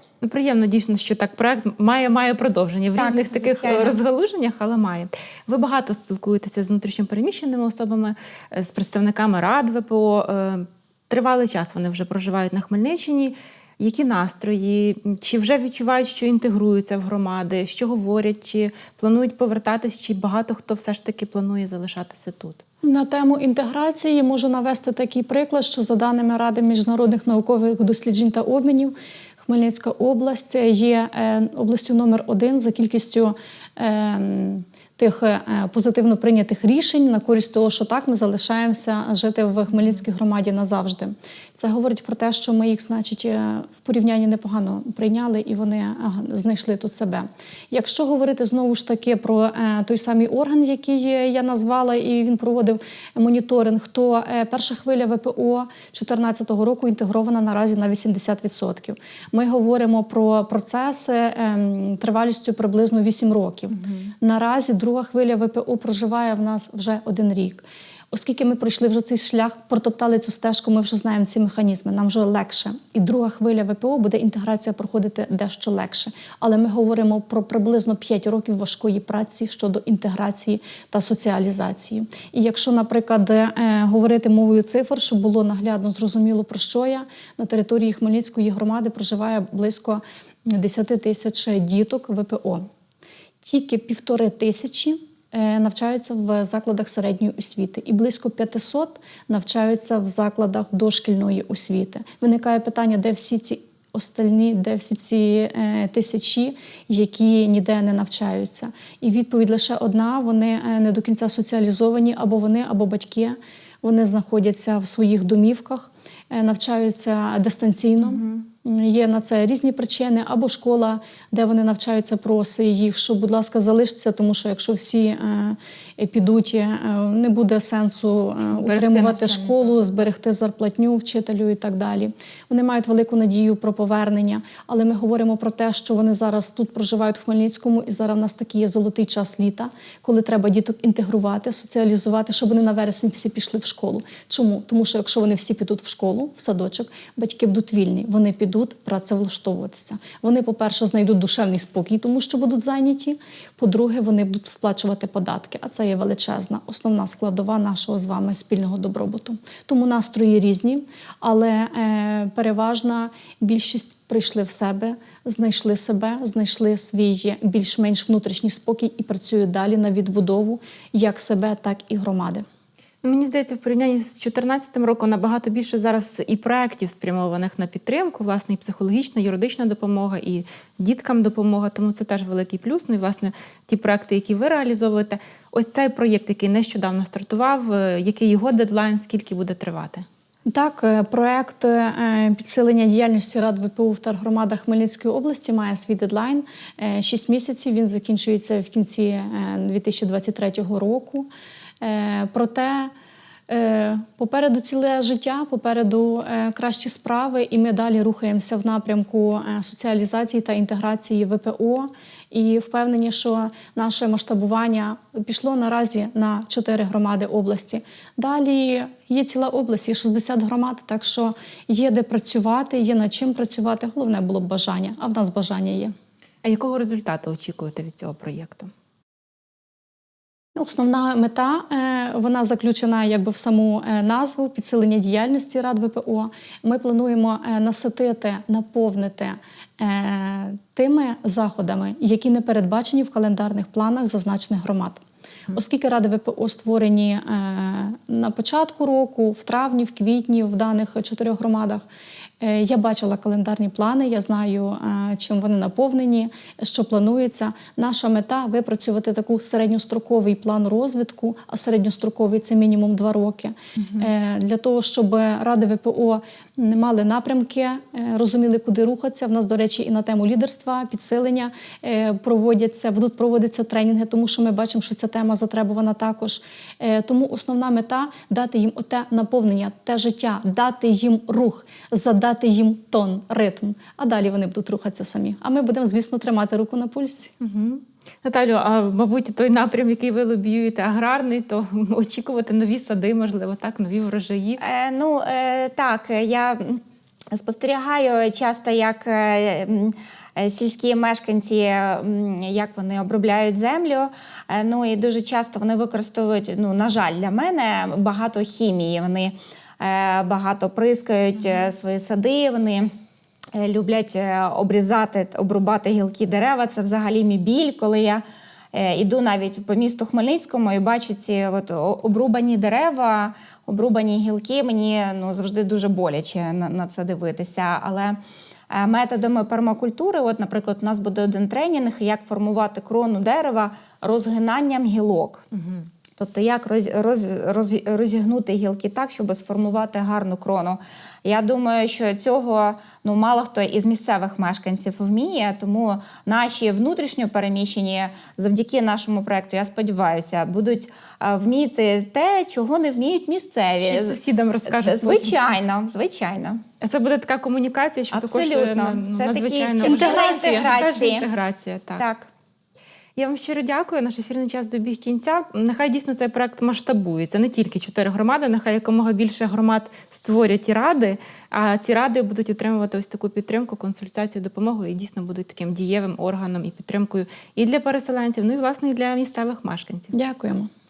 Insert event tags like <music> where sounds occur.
Ну, приємно дійсно, що так проект має, має продовження в Так, різних таких звичайно. розгалуженнях, але має. Ви багато спілкуєтеся з внутрішньопереміщеними особами, е, з представниками рад ВПО. Е, Тривалий час вони вже проживають на Хмельниччині. Які настрої? Чи вже відчувають, що інтегруються в громади? Що говорять? Чи планують повертатись? Чи багато хто все ж таки планує залишатися тут? На тему інтеграції можу навести такий приклад, що за даними Ради міжнародних наукових досліджень та обмінів, Хмельницька область є е, областю номер один за кількістю е, тих е, позитивно прийнятих рішень на користь того, що так ми залишаємося жити в Хмельницькій громаді назавжди. Це говорить про те, що ми їх, значить, е, в порівнянні непогано прийняли і вони знайшли тут себе. Якщо говорити знову ж таки про е, той самий орган, який я назвала, і він проводив моніторинг, то е, перша хвиля ВПО 2014 року інтегрована наразі на 80%. Ми говоримо про процеси ем, тривалістю приблизно 8 років. Наразі друга хвиля ВПО проживає в нас вже один рік. Оскільки ми пройшли вже цей шлях, протоптали цю стежку, ми вже знаємо ці механізми, нам вже легше. І друга хвиля ВПО буде інтеграція проходити дещо легше. Але ми говоримо про приблизно 5 років важкої праці щодо інтеграції та соціалізації. І якщо, наприклад, е, говорити мовою цифр, щоб було наглядно зрозуміло про що я на території Хмельницької громади проживає близько 10 тисяч діток ВПО. Тільки півтори тисячі навчаються в закладах середньої освіти, і близько 500 навчаються в закладах дошкільної освіти. Виникає питання, де всі ці остальні, де всі ці е, тисячі, які ніде не навчаються. І відповідь лише одна: вони е, не до кінця соціалізовані, або вони, або батьки. Вони знаходяться в своїх домівках, е, навчаються дистанційно. Є на це різні причини, або школа, де вони навчаються, просить їх, що, будь ласка, залишиться, тому що якщо всі е, підуть, е, не буде сенсу е, утримувати школу, зберегти зарплатню вчителю і так далі. Вони мають велику надію про повернення, але ми говоримо про те, що вони зараз тут проживають в Хмельницькому, і зараз в нас такий є золотий час літа, коли треба діток інтегрувати, соціалізувати, щоб вони на вересень всі пішли в школу. Чому? Тому що якщо вони всі підуть в школу, в садочок, батьки будуть вільні, вони підуть працевлаштовуватися. Вони, по-перше, знайдуть душевний спокій, тому що будуть зайняті. По-друге, вони будуть сплачувати податки, а це є величезна основна складова нашого з вами спільного добробуту. Тому настрої різні, але е, переважна більшість прийшли в себе, знайшли себе, знайшли свій більш-менш внутрішній спокій і працюють далі на відбудову як себе, так і громади. Мені здається, в порівнянні з 2014 роком набагато більше зараз і проєктів спрямованих на підтримку, власне, і психологічна, юридична допомога, і діткам допомога. Тому це теж великий плюс. Ну і власне ті проекти, які ви реалізовуєте. Ось цей проєкт, який нещодавно стартував, е, який його дедлайн, скільки буде тривати? Так, е, проект е, підсилення діяльності рад ВПУ в тергромадах Хмельницької області має свій дедлайн. Шість місяців він закінчується в кінці е, 2023 року. Е, Проте е, попереду ціле життя, попереду е, кращі справи, і ми далі рухаємося в напрямку соціалізації та інтеграції ВПО. І впевнені, що наше масштабування пішло наразі на чотири громади області. Далі є ціла область, є 60 громад, так що є де працювати, є над чим працювати. Головне було б бажання, а в нас бажання є. А якого результату очікуєте від цього проєкту? Основна мета е, вона заключена якби в саму е, назву підсилення діяльності рад ВПО. Ми плануємо е, наситити, наповнити тими заходами, які не передбачені в календарних планах зазначених громад. Оскільки ради ВПО створені на початку року, в травні, в квітні, в даних чотирьох громадах. Е, Я бачила календарні плани, я знаю, е, чим вони наповнені, що планується. Наша мета випрацювати таку середньостроковий план розвитку, а середньостроковий це мінімум два роки. Е, Для того, щоб ради ВПО мали напрямки, розуміли, куди рухатися. В нас, до речі, і на тему лідерства, підсилення проводяться, будуть проводитися тренінги, тому що ми бачимо, що ця тема затребувана також. Тому основна мета дати їм оте наповнення, те життя, дати їм рух, задати їм тон, ритм. А далі вони будуть рухатися самі. А ми будемо, звісно, тримати руку на пульсі. Угу. Наталю, а мабуть, той напрям, який ви лобіюєте, аграрний, то <laughs> очікувати нові сади, можливо, так, нові врожаї. Е, ну е, так, я спостерігаю часто, як е, е, сільські мешканці, як вони обробляють землю. Е, Ну і дуже часто вони використовують, ну на жаль, для мене багато хімії. Вони е, багато прискають е, свої сади. Вони е, люблять е, обрізати, обрубати гілки дерева. Це взагалі мій біль, коли я е, іду навіть по місту Хмельницькому і бачу ці от обрубані дерева, обрубані гілки. Мені ну, завжди дуже боляче на, на це дивитися. Але е, методами пермакультури, от, наприклад, у нас буде один тренінг, як формувати крону дерева розгинанням гілок. Тобто, як роз, роз, роз, розігнути гілки так, щоб сформувати гарну крону. Я думаю, що цього ну мало хто із місцевих мешканців вміє, тому наші внутрішньо переміщені завдяки нашому проекту, я сподіваюся, будуть вміти те, чого не вміють місцеві. Ще сусідам розкажуть. Звичайно, звичайно. Це буде така комунікація, що також Абсолютно. е, ну, Це надзвичайно частина інтеграція. Інтеграція. Так. Так. Я вам щиро дякую. Наш ефірний час добіг кінця. Нехай дійсно цей проект масштабується. Не тільки чотири громади, нехай якомога більше громад створять ті ради, а ці ради будуть отримувати ось таку підтримку, консультацію, допомогу і дійсно будуть таким дієвим органом і підтримкою і для переселенців, ну і власне і для місцевих мешканців. Дякуємо.